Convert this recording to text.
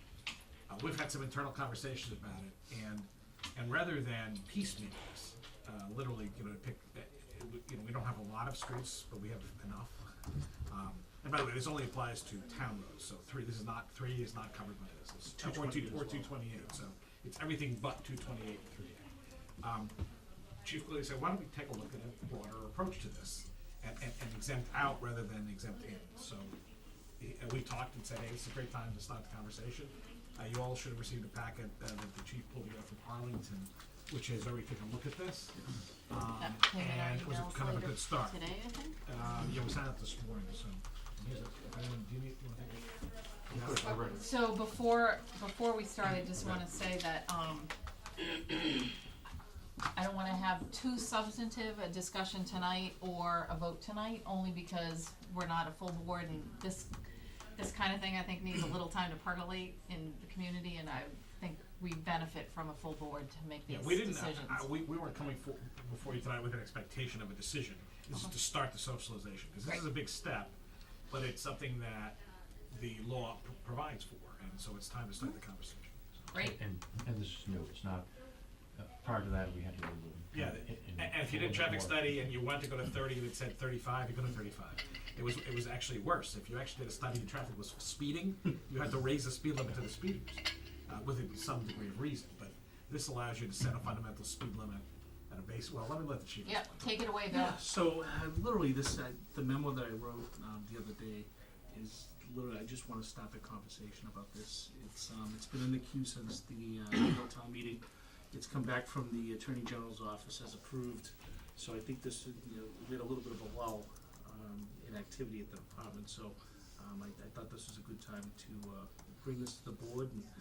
Uh, we've had some internal conversations about it, and, and rather than piecemeal this, uh, literally, you know, pick, uh, uh, we- you know, we don't have a lot of streets, but we have enough. Um, and by the way, this only applies to town roads, so three, this is not, three is not covered by this, it's two, or two, or two twenty-eight, so it's everything but two twenty-eight and three A. Um, Chief Quigley said, why don't we take a look at a broader approach to this, and, and and exempt out rather than exempt in, so he- and we talked and said, hey, it's a great time to start the conversation. Uh, you all should have received a packet uh, that the chief pulled together from Arlington, which has already taken a look at this. Um, That came in our and it was a- emails kind of a later good start. Today, I think? Uh, yeah, we signed up this morning, so, here's it. Anyone- do you need, do you want to take it? So before, before we start, I just wanna say that, um, I don't wanna have too substantive a discussion tonight or a vote tonight, only because we're not a full board and this, this kinda thing I think needs a little time to percolate in the community and I think we benefit from a full board to make Yeah, these we didn't, decisions. uh, uh, we, we weren't coming for, before you tonight with an expectation of a decision. This is to start the socialization, because this is a big step, but it's something that the law p- provides for, and so it's time to start the conversation. So- Great, And, and this is new, it's not, uh, prior to that, we had to do a little. Yeah, th- and, and if you did a traffic study and you wanted to go to thirty and it said thirty-five, you go to thirty-five. It was, it was actually worse, if you actually did a study and traffic was speeding, you had to raise the speed limit to the speeders, uh, with some degree of reason, but this allows you to set a fundamental speed limit at a base, well, let me let the chief yep, explain. take it away, Bill. So uh, literally, this uh, the memo that I wrote um, the other day is literally I just want to start the conversation about this. It's um, it's been in the queue since the uh, annual town meeting. It's come back from the attorney general's office as approved. So I think this you know we had a little bit of a lull um, in activity at the department. So um, I, I thought this was a good time to uh, bring this to the board and,